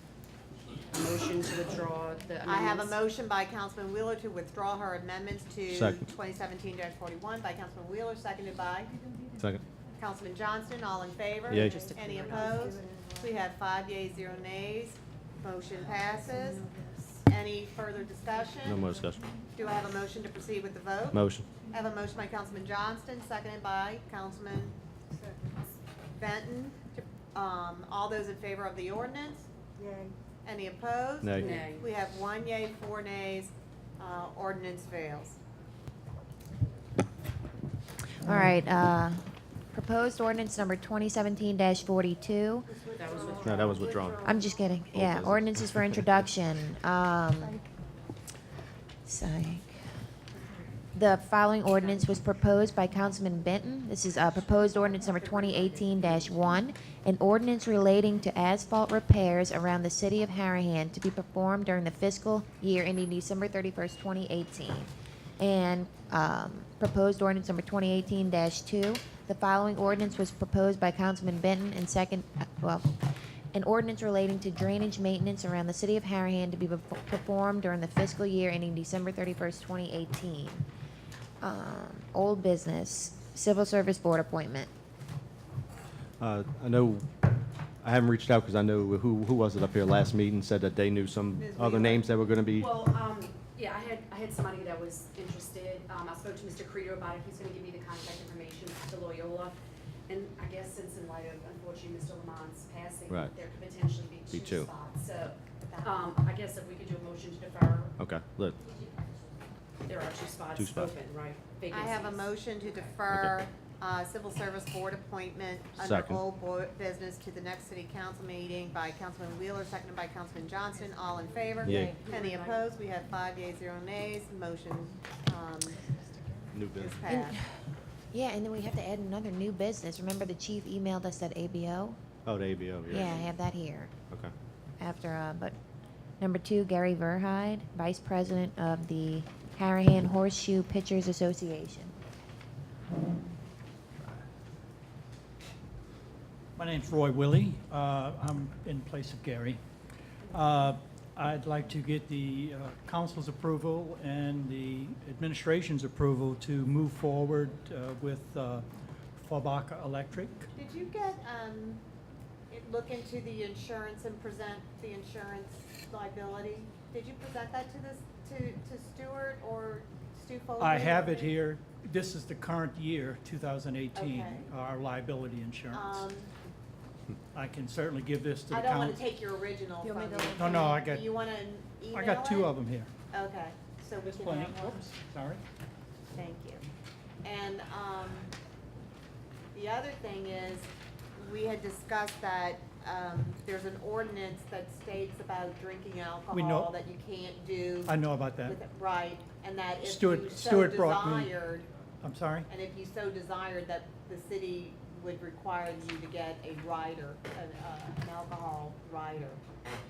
A motion to withdraw the amendments. I have a motion by Councilman Wheeler to withdraw her amendments to Second. twenty seventeen forty-one by Councilman Wheeler, seconded by Second. Councilman Johnston, all in favor? Yea. Just a Any few. opposed? We have five yeas, zero nays. Motion passes. Any further discussion? No more discussion. Do I have a motion to proceed with the vote? Motion. I have a motion by Councilman Johnston, seconded by Councilman Benton. To- Um, all those in favor of the ordinance? Yay. Any opposed? Nay. Nay. We have one yay, four nays, uh, ordinance fails. All right, uh, proposed ordinance number 2017-42. That was withdrawn. No, that was withdrawn. I'm just kidding. Old Yeah, business. ordinances for introduction. Um, psych. The following ordinance was proposed by Councilman Benton. This is, uh, proposed ordinance number twenty eighteen one, an ordinance relating to asphalt repairs around the city of Harahan to be performed during the fiscal year ending December thirty-first, twenty eighteen. And, um, proposed ordinance number twenty eighteen two. The following ordinance was proposed by Councilman Benton and second, uh, well, an ordinance relating to drainage maintenance around the city of Harahan to be bef- performed during the fiscal year ending December thirty-first, twenty eighteen. Um, old business, civil service board appointment. Uh, I know, I haven't reached out because I know who, who was it up here last meeting said that they knew some Ms. other Wheeler. names that were going to be. Well, um, yeah, I had, I had somebody that was interested, um, I spoke to Mr. Credo about it, he's gonna give me the contact information to Loyola. And I guess since in light of unfortunately Mr. Lamont's passing, Right. there could potentially Be be two. two spots, so, um, I guess if we could do a motion to defer, Okay, look, there are two spots Two spots. open, right? I have a Vacancies. motion to defer, uh, civil service board appointment under Second. old board business to the next city council meeting by Councilman Wheeler, seconded by Councilman Johnston, all in favor? Yea. Any opposed? We have five yeas, zero nays, motion, um, new is business. passed. Yeah, and then we have to add another new business. Remember the chief emailed us that ABO? Oh, the ABO, yeah. Yeah, I have that here Okay. after, uh, but number two, Gary Verhide, vice president of the Harahan Horseshoe Pitchers Association. My name's Roy Willie. Uh, I'm in place of Gary. Uh, I'd like to get the uh, council's approval and the administration's approval to move forward uh, with uh, Faubaca Electric. Did you get, um, it- look into the insurance and present the insurance liability? Did you present that to this, to, to Stewart or Stu Foley? I have it here. This is the current year, 2018, Okay. our liability Um, insurance. I can certainly give this to the I council. don't wanna take your original You from want me to you. look No, no, I got, You wanna email it? I got two of them here. Okay, so we There's can plenty. have one, Oops, sorry. thank you. And, um, the other thing is, we had discussed that, um, there's an ordinance that states about drinking alcohol that you can't do. I know about that. with it, Right, and that if Stuart- you so Stuart brought me- desired, I'm sorry? and if you so desired, that the city would require you to get a rider, an, uh, an alcohol rider.